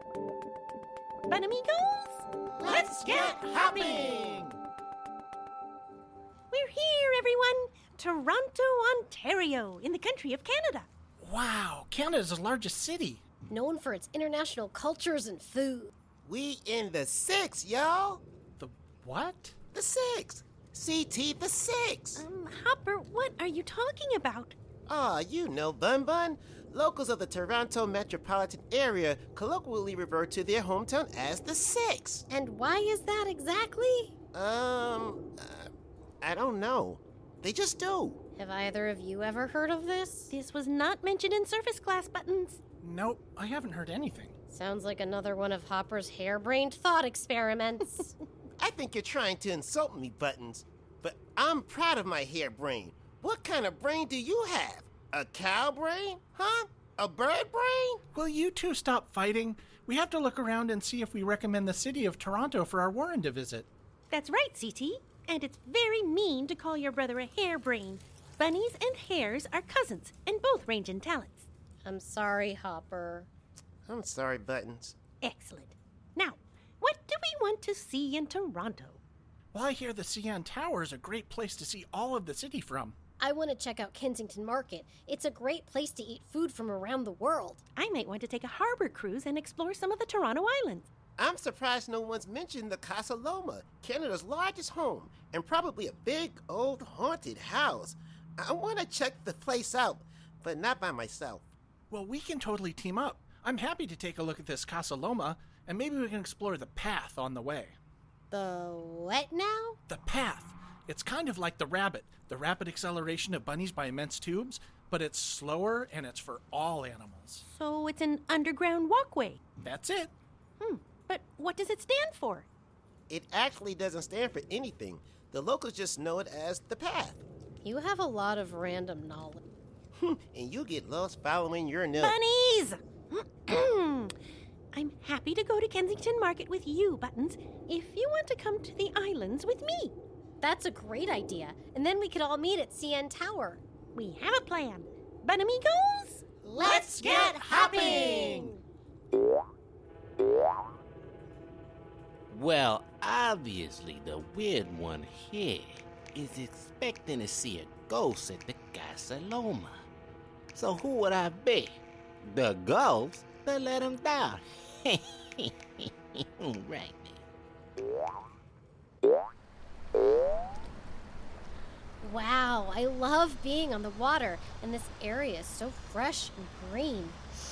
Bunamigos? Let's get hopping! We're here, everyone! Toronto, Ontario, in the country of Canada. Wow, Canada's the largest city. known for its international cultures and food. We in the six, y'all. The what? The six. CT the six. Um, Hopper, what are you talking about? Ah, you know Bun Bun. Locals of the Toronto metropolitan area colloquially refer to their hometown as the six. And why is that exactly? Um, uh, I don't know. They just do. Have either of you ever heard of this? This was not mentioned in surface class buttons. Nope, I haven't heard anything. Sounds like another one of Hopper's harebrained thought experiments. I think you're trying to insult me, Buttons. But I'm proud of my hair brain. What kind of brain do you have? A cow brain? Huh? A bird brain? Will you two stop fighting? We have to look around and see if we recommend the city of Toronto for our Warren to visit. That's right, CT. And it's very mean to call your brother a harebrain. Bunnies and hares are cousins, and both range in talents. I'm sorry, Hopper. I'm sorry, Buttons. Excellent. Now, what do we want to see in Toronto? Well, I hear the CN Tower is a great place to see all of the city from. I want to check out Kensington Market. It's a great place to eat food from around the world. I might want to take a harbor cruise and explore some of the Toronto Islands. I'm surprised no one's mentioned the Casa Loma, Canada's largest home, and probably a big old haunted house. I want to check the place out, but not by myself. Well, we can totally team up. I'm happy to take a look at this Casa Loma, and maybe we can explore the path on the way. The what now? The path. It's kind of like the rabbit, the rapid acceleration of bunnies by immense tubes, but it's slower and it's for all animals. So it's an underground walkway. That's it. Hmm, but what does it stand for? It actually doesn't stand for anything. The locals just know it as the path, You have a lot of random knowledge. and you get lost following your Uh. nose. Bunnies! I'm happy to go to Kensington Market with you, Buttons, if you want to come to the islands with me. That's a great idea. And then we could all meet at CN Tower. We have a plan. Bunamigos? Let's get hopping! Well, obviously, the weird one here is expecting to see a ghost at the Casa Loma. So who would I be? The ghost that let him down. right. Wow, I love being on the water, and this area is so fresh and green.